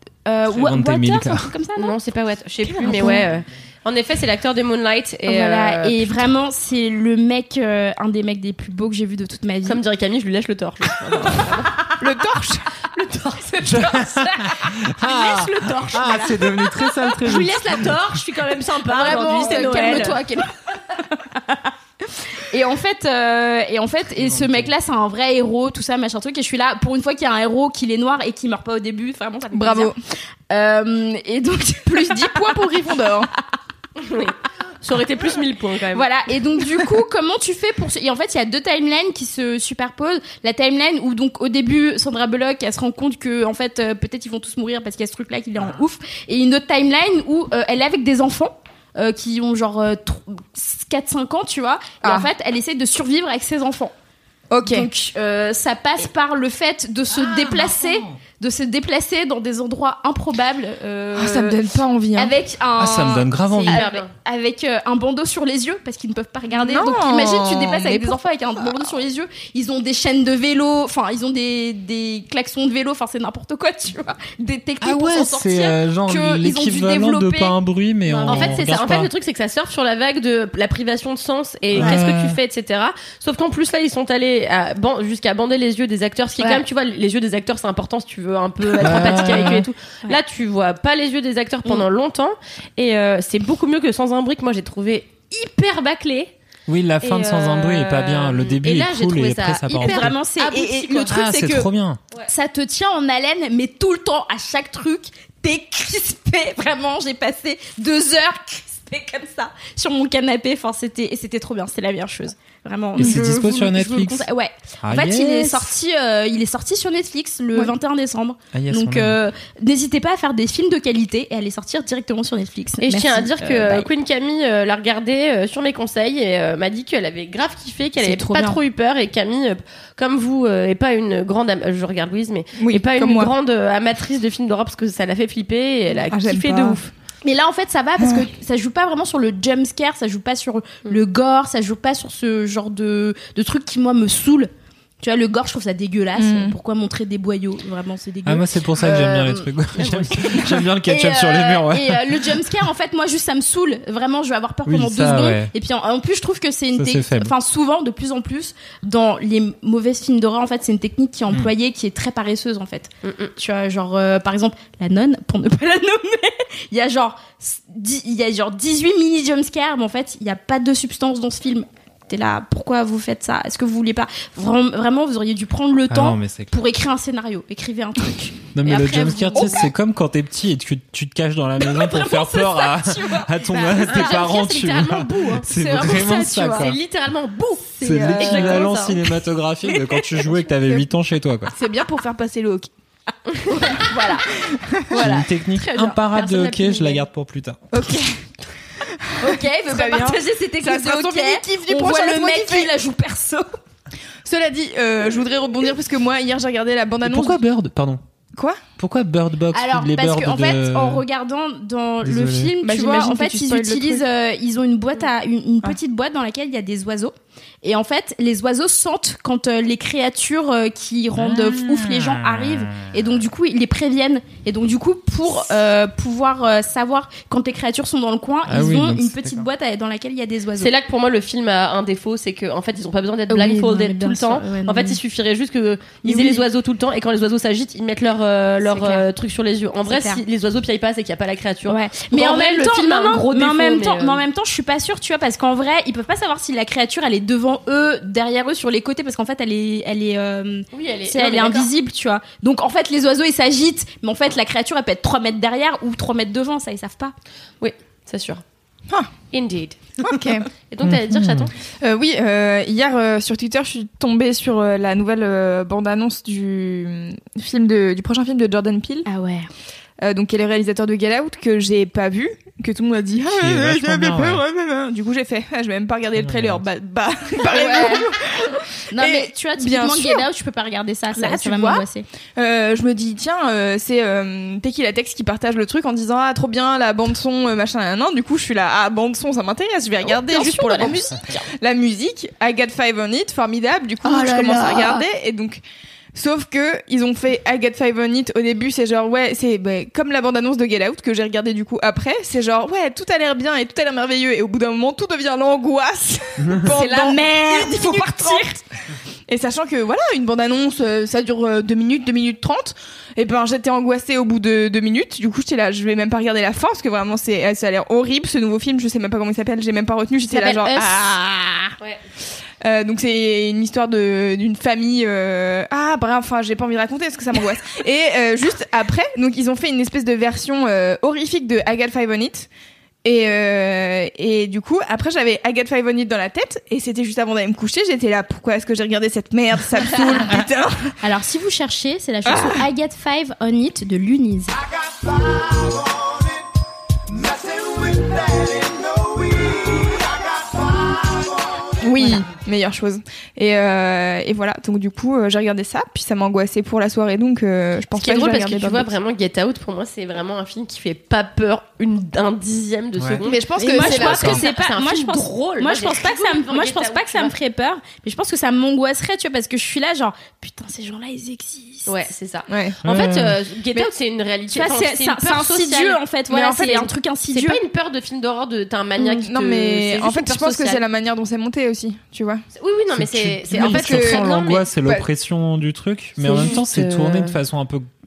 euh, Wa- Tréventé Waters Milka. un truc comme ça plus. non Non, c'est pas Watt. Je sais plus, un mais bon. ouais. euh, En effet, c'est l'acteur de Moonlight. Et, Oh, voilà, euh, et vraiment, c'est le mec, euh, un des mecs des plus beaux que j'ai vu de toute ma vie. Comme dirait Camille, je lui lâche le torche. Le torche Ah, le torche. ah, c'est devenu très sale, très je lui joli. laisse la torche, je suis quand même sympa. Vraiment, aujourd'hui, c'est euh, Noël. calme-toi, Kelly. Et en fait, euh, et en fait, et ce mec-là, c'est un vrai héros, tout ça, machin truc. Et je suis là pour une fois qu'il y a un héros, qu'il est noir et qu'il meurt pas au début. Vraiment, ça me fait Bravo. plaisir. Euh, et donc Plus 10 points pour Gryffondor. Oui. Ça aurait été plus 1000 points quand même. voilà. Et donc du coup, comment tu fais pour se- Et en fait, il y a deux timelines qui se superposent. La timeline où donc au début, Sandra Bullock, elle se rend compte que en fait, euh, peut-être ils vont tous mourir parce qu'il y a ce truc-là qui est en Ah. ouf. Et une autre timeline où euh, elle est avec des enfants. euh, qui ont genre 4-5 ans, tu vois. Et Ah. en fait, elle essaie de survivre avec ses enfants. Ok. Ah, Donc euh, ça passe par le fait de se déplacer, de se déplacer dans des endroits improbables. euh, Ah, ça me donne pas envie. Hein. Avec un. Ah, ça me donne grave envie. hyper Avec, bien. avec, euh, un bandeau sur les yeux parce qu'ils ne peuvent pas regarder. Non, Donc imagine tu dépasses mais avec des enfants avec un bandeau sur les yeux. Ils ont des chaînes de vélo, enfin ils ont des, des klaxons de vélo, enfin c'est n'importe quoi tu vois. Des techniques Ah ouais, pour s'en c'est sortir. euh, genre que ils ont dû l'équivalent de développer. pas un bruit, mais En fait, c'est ça. En fait, le truc, c'est que ça surfe sur la vague de la privation de sens et Ouais. qu'est-ce que tu fais, etc. Sauf qu'en plus, là, ils sont allés à ban- jusqu'à bander les yeux des acteurs, ce qui est Ouais. quand même, tu vois, les yeux des acteurs, c'est important si tu veux un peu être Ouais. empathique avec eux et tout. Ouais. Mm. Là, tu vois pas les yeux des acteurs pendant longtemps et euh, c'est beaucoup mieux que sans un bric. Moi, j'ai trouvé hyper bâclé. Oui, la fin Et, de Sans un bruit est pas bien. Le euh, début et là, est j'ai cool trouvé et ça après ça part en hyper couille. Vraiment c'est Abouti, et, et quoi. le truc Ah, c'est c'est que trop bien. ça te tient en haleine, mais tout le temps, à chaque truc, t'es crispé. Vraiment, j'ai passé deux heures crispée comme ça sur mon canapé. Enfin, c'était et c'était trop bien. C'était la meilleure chose. Vraiment. Et Je c'est dispo vous- sur je vous le Netflix. conseille. Ouais. En Ah, fait, il est yes. sorti, euh, il est sorti sur Netflix le Ouais. 21 décembre. Ah, yes, on Donc, aime. euh, n'hésitez pas à faire des films de qualité et à les sortir directement sur Netflix. Et je Merci. tiens à dire que Euh, bye. Queen Camille euh, l'a regardé euh, sur mes conseils et euh, m'a dit qu'elle avait grave kiffé, qu'elle C'est avait trop pas bien. trop eu peur. Et Camille, euh, comme vous, euh, est pas une grande, am- euh, je regarde Louise, mais Oui, est pas comme une moi. grande euh, amatrice de films d'horreur parce que ça l'a fait flipper et elle a Ah, j'aime kiffé de pas. ouf. Mais là, en fait, ça va parce que ça joue pas vraiment sur le jump scare, ça joue pas sur le gore, ça joue pas sur ce genre de, de truc qui, moi, me saoule. Tu vois, le gore, je trouve ça dégueulasse. Mm. Pourquoi montrer des boyaux Vraiment, c'est dégueu. Ah, moi, c'est pour ça que j'aime bien les Euh, trucs. J'aime- J'aime bien le ketchup Et, sur les euh, murs, ouais. Et euh, le jump scare, en fait, moi, juste, ça me saoule. Vraiment, je vais avoir peur Oui, pendant ça, deux secondes. ouais. Et puis, en, en plus, je trouve que c'est une Ça, c'est technique. faible. Enfin, souvent, de plus en plus, dans les mauvais films d'horreur, en fait, c'est une technique qui est Mm. employée, qui est très paresseuse, en fait. Tu vois, genre, euh, par exemple, la nonne, pour ne pas la nommer, il y a genre, dix- il y a genre 18 mini jumpscares, mais en fait, il n'y a pas de substance dans ce film. T'es là, pourquoi vous faites ça Est-ce que vous voulez pas Vraiment, vraiment, vous auriez dû prendre le Ah temps non, mais c'est clair. pour écrire un scénario. Écrivez un truc. Non, Et mais le après, jumpscare, vous- tu sais, c'est comme quand t'es petit et tu, tu te caches dans la maison pour faire peur à, à ton, Bah, à tes parents, Ah, c'est tu vois. littéralement boue. hein. C'est vraiment ça, vraiment ça, tu vois. quoi. C'est littéralement boue. C'est euh, l'équivalent exactement ça. cinématographique de quand tu jouais et que t'avais 8 ans chez toi, quoi. C'est bien pour faire passer le hockey. voilà. J'ai voilà. une technique Très bien. imparable de Personne n'a hockey, pu je la m'aider. garde pour plus tard. Ok. Ok, il veut Très pas bien. partager ses techniques Ça sera de son hockey. mini-kiff du On prochain voit le Laisse-moi mec kiffer. qui la joue perso. Cela dit, euh, je voudrais rebondir parce que moi, hier, j'ai regardé la Et bande-annonce. Pourquoi Bird Pardon. Quoi Pourquoi Bird Box Alors, feed les parce birds qu'en de- fait, en regardant dans Désolé. le film, Bah, tu j'imagine vois, en que fait, tu ils spoil le utilisent, truc. euh, ils ont une boîte à, une, une Ah. petite boîte dans laquelle il y a des oiseaux. Et en fait, les oiseaux sentent quand euh, les créatures euh, qui rendent Ah. ouf les gens arrivent. Et donc, du coup, ils les préviennent. Et donc, du coup, pour euh, pouvoir euh, savoir quand les créatures sont dans le coin, Ah ils oui, ont donc une c'est- petite d'accord. boîte à- dans laquelle il y a des oiseaux. C'est là que pour moi le film a un défaut, c'est que en fait ils ont pas besoin d'être Oui, blindfolded non, mais tout bien le sûr, temps. ouais, en non, fait, mais- il suffirait juste que ils Mais aient oui. les oiseaux tout le temps et quand les oiseaux s'agitent, ils mettent leur euh, leur C'est clair. euh, truc sur les yeux. En C'est vrai, clair. si les oiseaux piaillent pas, c'est qu'il y a pas la créature. Ouais. Mais en en vrai, même le temps, film a non, un non, gros mais en défaut, même mais, temps, euh, mais en même temps, je suis pas sûre, tu vois, parce qu'en vrai, ils peuvent pas savoir si la créature elle est devant eux, derrière eux, sur les côtés, parce qu'en fait, elle est, elle est, euh, Oui, elle tu sais, elle est invisible, tu vois. Donc en fait, les oiseaux ils s'agitent, mais en fait, la créature elle peut être 3 mètres derrière ou 3 mètres devant, ça ils savent pas. c'est sûr. Ah. Indeed. Ok. Et donc t'allais dire chaton Euh, oui, euh, hier euh, sur Twitter, je suis tombée sur euh, la nouvelle euh, bande-annonce du mm, film de- du prochain film de Jordan Peele, Ah ouais. euh, donc qui est le réalisateur de Get Out que j'ai pas vu, que tout le monde a dit. Ah, est ouais, vachement j'avais bien, peur, ouais, ouais, ouais. Du coup, j'ai fait. Ah, je vais même pas regarder le Ouais, trailer. ouais. Bah, bah, parlez-vous. Non Et mais tu vois, bien typiquement sûr. Get Out, tu peux pas regarder ça, ça, Là, ça tu va vois. m'angoisser. Euh, je me dis tiens euh, c'est euh, Tequila Tex qui partage le truc en disant ah trop bien la bande son euh, machin nan, nan. du coup je suis là ah bande son ça m'intéresse je vais regarder juste pour la, bande- la musique I Got Five on It formidable du coup Oh je là commence là. à regarder et donc sauf que ils ont fait I Got Five on It au début c'est genre ouais c'est bah, comme la bande annonce de Get Out que j'ai regardé du coup après c'est genre ouais tout a l'air bien et tout a l'air merveilleux et au bout d'un moment tout devient l'angoisse C'est la Pendant merde, il faut partir. Et sachant que voilà, une bande-annonce, euh, ça dure 2 minutes, 2 minutes 30, et ben j'étais angoissée au bout de 2 minutes. Du coup, j'étais là, je vais même pas regarder la fin parce que vraiment c'est ça a l'air horrible ce nouveau film, je sais même pas comment il s'appelle, j'ai même pas retenu, j'étais là s'appelle genre Us. ah. Ouais. Euh, donc c'est une histoire de d'une famille euh, ah bref, enfin, j'ai pas envie de raconter parce que ça m'angoisse. et euh, juste après, donc ils ont fait une espèce de version euh, horrifique de I Got Five on It. Et, euh, et du coup, après, j'avais Agathe Five on It dans la tête, et c'était juste avant d'aller me coucher, j'étais là, pourquoi est-ce que j'ai regardé cette merde, ça me saoule, putain Alors si vous cherchez, c'est la chanson Ah. I Get Five on It de Luniz. Oui, meilleure chose. Et, euh, et voilà, donc du coup, euh, j'ai regardé ça, puis ça m'a angoissée pour la soirée, donc euh, je pense Ce qui est pas drôle que je vais parce que regarder tu vois Bumble. vraiment Get Out, pour moi c'est vraiment un film qui fait pas peur une, un dixième de Ouais. seconde. Mais je pense Et que moi, c'est je pense la- que c'est C'est un pas. Moi, film je pense drôle. Moi, Moi, je j'ai pense pas que ça rigolé me. pour Moi, Get je pense Out, pas que ça tu me vois. ferait peur. Mais je pense que ça m'angoisserait, tu vois, parce que je suis là, genre, putain, ces gens-là, ils existent. Ouais, c'est ça. Ouais. En Ouais. fait, euh, Get Out, c'est une réalité. Tu vois, enfin, c'est une c'est- c'est peur sociale. hein. insidieux en fait. Mais Voilà, en fait, c'est un c'est- truc C'est insidieux. pas une peur de film d'horreur de t'as un maniaque. qui Non, te- mais c'est en juste fait, une je peur pense que c'est sociale. la manière dont c'est monté aussi, tu vois. Oui, oui, non, mais Tu- c'est. tu- c'est- oui, En fait, tu c'est ressens très bien, mais- Bah, l'angoisse et l'oppression du truc, mais C'est en même temps, juste, c'est tourné de euh, façon un peu.